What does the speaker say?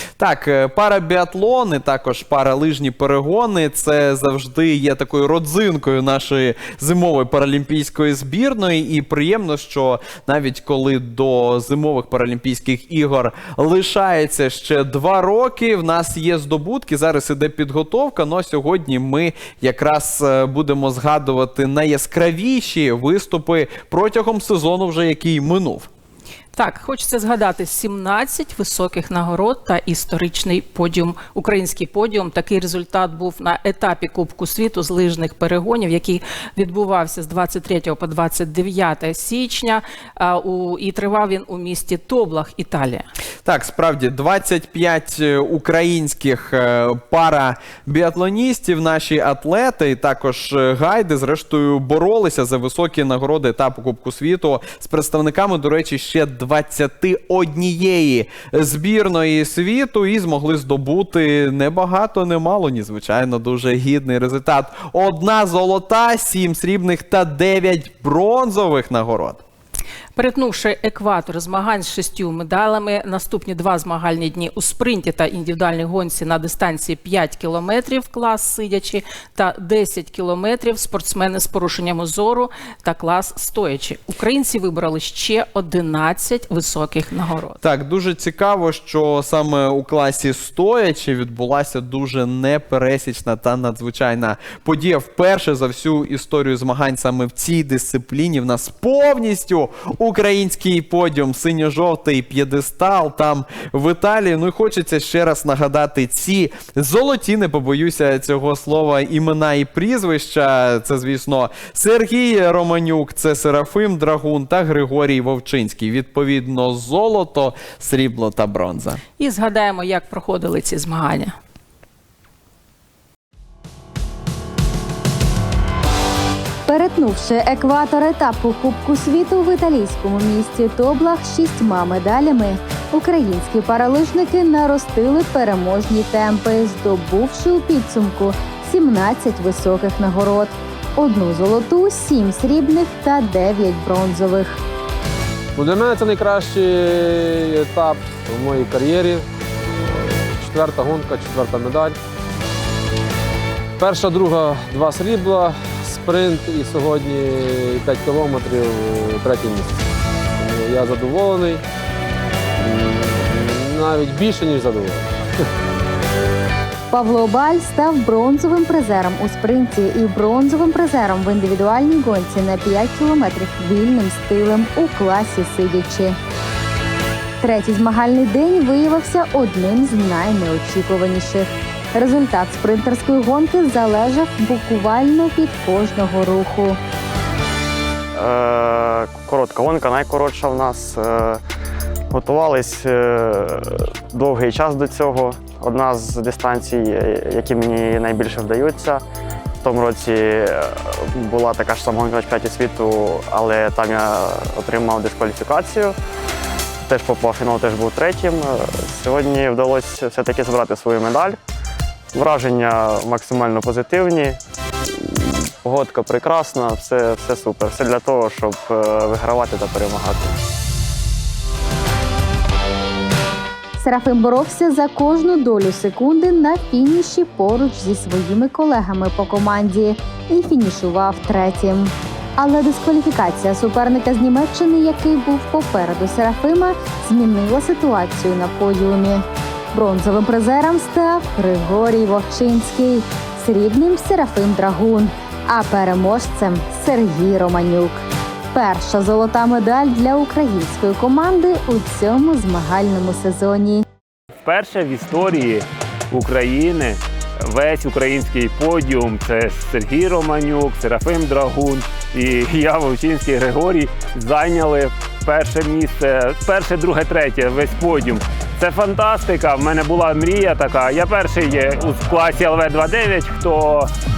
Так, е, парабіатлони, також паралижні перегони. Це завжди є такою родзинкою нашої зимової паралімпійської збірної. І приємно, що навіть коли до зимових паралімпійських ігор лишається ще два роки, в нас є здобутки. Зараз іде підготовка. Ну а сьогодні ми якраз е, будемо згадувати найяскравіші виступи протягом сезону, вже який минув. Так, хочеться згадати 17 високих нагород та історичний подіум, український подіум. Такий результат був на етапі Кубку світу з лижних перегонів, який відбувався з 23 по 29 січня. а, у, і тривав він у місті Тоблах, Італія. Так, справді 25 е, українських е, парабіатлоністів, наші атлети і також е, гайди, зрештою, боролися за високі нагороди етапу Кубку світу з представниками, до речі, ще 21 збірної світу і змогли здобути не багато, не ні, звичайно, дуже гідний результат. Одна золота, сім срібних та дев'ять бронзових нагород. Перетнувши екватор змагань з шістю медалями, наступні два змагальні дні у спринті та індивідуальній гонці на дистанції 5 кілометрів клас сидячи та 10 кілометрів спортсмени з порушенням зору та клас стоячи. Українці вибрали ще 11 високих нагород. Так, дуже цікаво, що саме у класі стоячи відбулася дуже непересічна та надзвичайна подія. Вперше за всю історію змагань саме в цій дисципліні в нас повністю український подіум, синьо-жовтий п'єдестал там в Італії. Ну і хочеться ще раз нагадати ці золоті, не побоюся цього слова, імена і прізвища. Це, звісно, Сергій Романюк, це Серафим Драгун та Григорій Вовчинський. Відповідно, золото, срібло та бронза. І згадаємо, як проходили ці змагання. Перетнувши екватор етапу Кубку світу в італійському місті Тоблах шістьма медалями, українські паралижники наростили переможні темпи, здобувши у підсумку 17 високих нагород, одну золоту, сім срібних та дев'ять бронзових. Для мене це найкращий етап в моїй кар'єрі. Четверта гонка, четверта медаль. Перша, друга, два срібла, спринт і сьогодні 5 кілометрів, третє місце. Тому я задоволений. Навіть більше, ніж задоволений. Павло Баль став бронзовим призером у спринті і бронзовим призером в індивідуальній гонці на 5 кілометрів вільним стилем у класі сидячи. Третій змагальний день виявився одним з найнеочікуваніших. Результат спринтерської гонки залежав буквально від кожного руху. Е, коротка гонка, найкоротша в нас. Е, готувались е, довгий час до цього. Одна з дистанцій, е, які мені найбільше вдаються. В тому році е, була така ж сама гонка на чемпіонаті світу, але там я отримав дискваліфікацію. Теж попав фінал, теж був третім. Сьогодні вдалося все-таки збирати свою медаль. Враження максимально позитивні. Погодка прекрасна, все, все супер. Все для того, щоб е, вигравати та перемагати. Серафим боровся за кожну долю секунди на фініші поруч зі своїми колегами по команді і фінішував третім. Але дискваліфікація суперника з Німеччини, який був попереду Серафима, змінила ситуацію на подіумі. Бронзовим призером став Григорій Вовчинський, срібним Серафим Драгун, а переможцем Сергій Романюк. Перша золота медаль для української команди у цьому змагальному сезоні. Вперше в історії України весь український подіум це Сергій Романюк, Серафим Драгун і я, Вовчинський Григорій, зайняли перше місце, перше, друге, третє, весь подіум. Це фантастика. В мене була мрія така. Я перший у класі ЛВ-29, хто